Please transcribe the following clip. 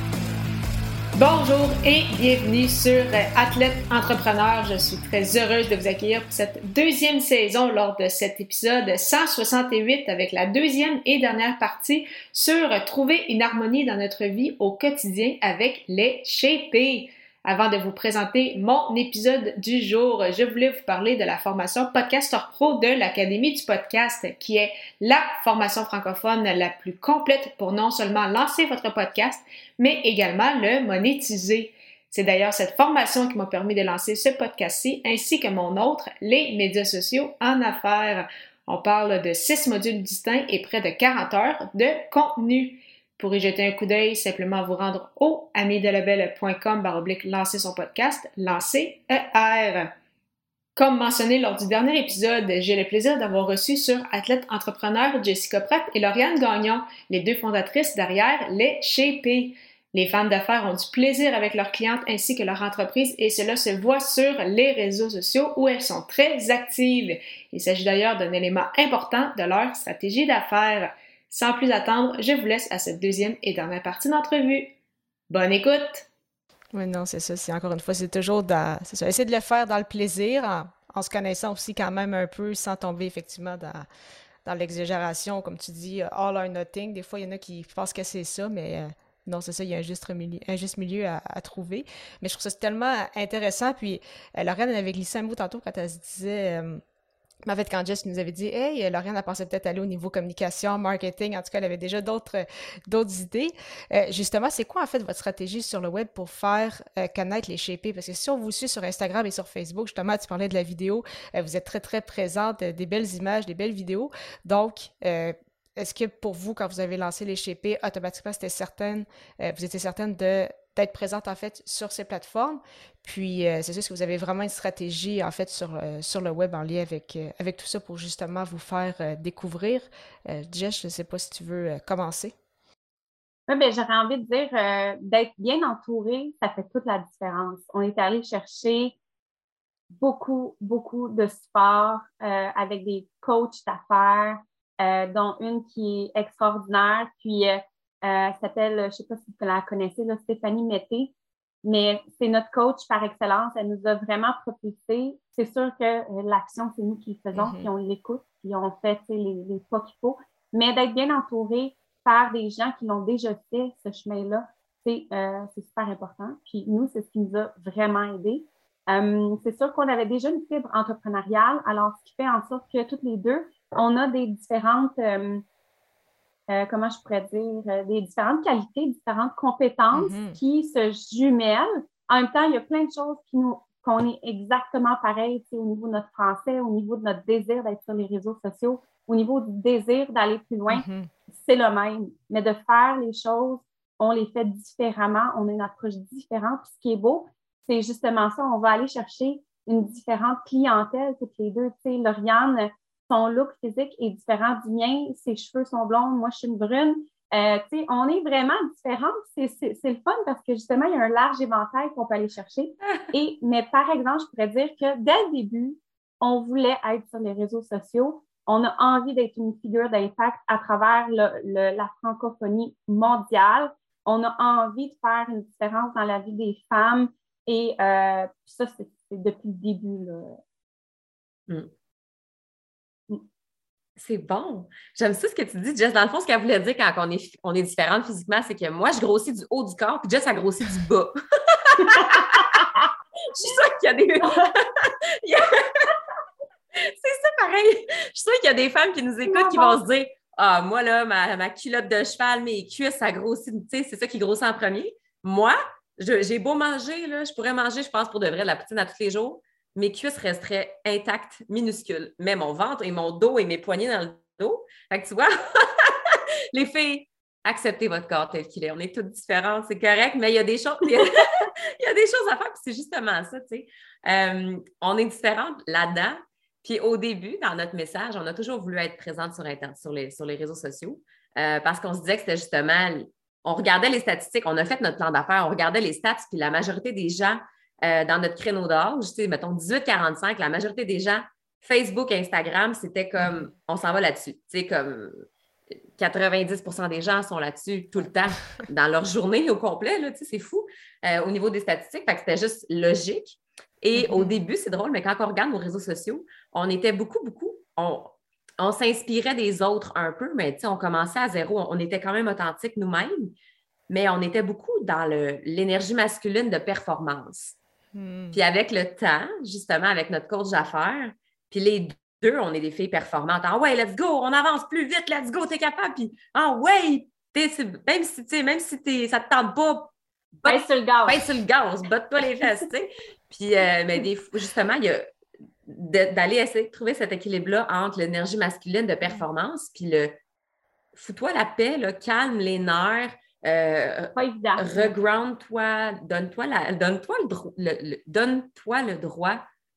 Bonjour et bienvenue sur Athlète Entrepreneur. Je suis très heureuse de vous accueillir pour cette deuxième saison lors de cet épisode 168 avec la deuxième et dernière partie sur trouver une harmonie dans notre vie au quotidien avec les shapés. Avant de vous présenter mon épisode du jour, je voulais vous parler de la formation Podcaster Pro de l'Académie du podcast, qui est la formation francophone la plus complète pour non seulement lancer votre podcast, mais également le monétiser. C'est d'ailleurs cette formation qui m'a permis de lancer ce podcast-ci, ainsi que mon autre, les médias sociaux en affaires. On parle de six modules distincts et près de 40 heures de contenu. Pour y jeter un coup d'œil, simplement vous rendre au amidelabel.com baroblique lancer son podcast, lancer ER. Comme mentionné lors du dernier épisode, j'ai le plaisir d'avoir reçu sur Athlète Entrepreneur Jessica Pratt et Lauriane Gagnon, les deux fondatrices derrière les Shapés. Les femmes d'affaires ont du plaisir avec leurs clientes ainsi que leur entreprise et cela se voit sur les réseaux sociaux où elles sont très actives. Il s'agit d'ailleurs d'un élément important de leur stratégie d'affaires. Sans plus attendre, je vous laisse à cette deuxième et dernière partie d'entrevue. Bonne écoute! Oui, non, c'est ça. C'est encore une fois, c'est toujours dans, ça, essayer de le faire dans le plaisir, en, se connaissant aussi quand même un peu, sans tomber effectivement dans, l'exagération, comme tu dis, all or nothing. Des fois, il y en a qui pensent que c'est ça, mais euh, non, c'est ça, il y a un juste milieu, un juste milieu à, trouver. Mais je trouve ça tellement intéressant. Puis, euh, Lorraine avait glissé un mot tantôt quand elle se disait. Euh, en fait, quand Jess nous avait dit, hey, Lauriane a pensé peut-être aller au niveau communication, marketing, en tout cas, elle avait déjà d'autres, d'autres idées. Euh, justement, c'est quoi en fait votre stratégie sur le web pour faire euh, connaître les shapés? Parce que si on vous suit sur Instagram et sur Facebook, justement, tu parlais de la vidéo, euh, vous êtes très, très présente, des belles images, des belles vidéos. Donc, est-ce que pour vous, quand vous avez lancé les shapés, automatiquement, c'était certaine, vous étiez certaine de d'être présente en fait sur ces plateformes. Puis euh, c'est sûr que vous avez vraiment une stratégie en fait sur, euh, sur le web en lien avec, euh, avec tout ça pour justement vous faire découvrir. Jess, je ne sais pas si tu veux commencer. Oui, bien, j'aurais envie de dire d'être bien entouré, ça fait toute la différence. On est allé chercher beaucoup, beaucoup de support avec des coachs d'affaires, dont une qui est extraordinaire. Puis elle s'appelle, je ne sais pas si vous la connaissez, Stéphanie Mété, mais c'est notre coach par excellence. Elle nous a vraiment propulsé. C'est sûr que euh, l'action, c'est nous qui le faisons, mm-hmm. puis on l'écoute, puis on fait les, les pas qu'il faut. Mais d'être bien entouré par des gens qui l'ont déjà fait, ce chemin-là, c'est euh, super important. Puis nous, c'est ce qui nous a vraiment aidé. c'est sûr qu'on avait déjà une fibre entrepreneuriale, alors ce qui fait en sorte que toutes les deux, on a des différentes euh, comment je pourrais dire, euh, des différentes qualités, différentes compétences mm-hmm. qui se jumellent. En même temps, il y a plein de choses qui nous qu'on est exactement pareil au niveau de notre français, au niveau de notre désir d'être sur les réseaux sociaux, au niveau du désir d'aller plus loin, mm-hmm. c'est le même. Mais de faire les choses, on les fait différemment, on a une approche différente. Puis ce qui est beau, c'est justement ça, on va aller chercher une différente clientèle toutes les deux. Tu sais, Lauriane, son look physique est différent du mien, ses cheveux sont blonds, moi je suis une brune. Euh, on est vraiment différents. C'est le fun parce que justement, il y a un large éventail qu'on peut aller chercher. Et, mais par exemple, je pourrais dire que dès le début, on voulait être sur les réseaux sociaux. On a envie d'être une figure d'impact à travers le, la francophonie mondiale. On a envie de faire une différence dans la vie des femmes. Et euh, ça, c'est depuis le début. Là. Mm. C'est bon. J'aime ça ce que tu dis, Jess. Dans le fond, ce qu'elle voulait dire quand on est, on est différente physiquement, c'est que moi, je grossis du haut du corps, puis Jess a grossi du bas. je suis sûre qu'il y a des. c'est ça pareil. Je suis sûre qu'il y a des femmes qui nous écoutent qui vont se dire ah, moi, là, ma, culotte de cheval, mes cuisses, ça grossit, tu sais, c'est ça qui grossit en premier. Moi, j'ai beau manger, là, je pourrais manger, je pense, pour de vrai, de la poutine à tous les jours. Mes cuisses resteraient intactes, minuscules. Mais mon ventre et mon dos et mes poignets dans le dos. Fait que tu vois, les filles, acceptez votre corps tel qu'il est. On est toutes différentes, c'est correct, mais il y a des choses, il y a, des choses à faire, puis c'est justement ça, tu sais. Euh, on est différentes là-dedans. Puis au début, dans notre message, on a toujours voulu être présente sur, Internet, sur les réseaux sociaux euh, parce qu'on se disait que c'était justement, on regardait les statistiques, on a fait notre plan d'affaires, on regardait les stats, puis la majorité des gens euh, dans notre créneau d'âge, tu sais, mettons 18-45, la majorité des gens, Facebook et Instagram, c'était comme, on s'en va là-dessus. Tu sais, comme 90% des gens sont là-dessus tout le temps, dans leur journée au complet, là, tu sais, c'est fou euh, au niveau des statistiques. Fait que c'était juste logique. Et au mm-hmm. début, c'est drôle, mais quand on regarde nos réseaux sociaux, on était beaucoup, beaucoup, on, s'inspirait des autres un peu, mais on commençait à zéro. On, était quand même authentique nous-mêmes, mais on était beaucoup dans l'énergie masculine de performance. Mm. Puis avec le temps, justement, avec notre coach d'affaires, puis les deux, on est des filles performantes. Ah ouais, let's go, on avance plus vite, let's go, t'es capable. Puis ah ouais, même si, même si ça te tente pas, Pèse sur le gaz. Pèse sur le gaz, botte-toi les fesses, tu sais. Puis, euh, mais des, justement, il y a d'aller essayer de trouver cet équilibre-là entre l'énergie masculine de performance puis le fous-toi la paix, là, calme les nerfs, euh, reground-toi, donne-toi donne-toi le, donne-toi le droit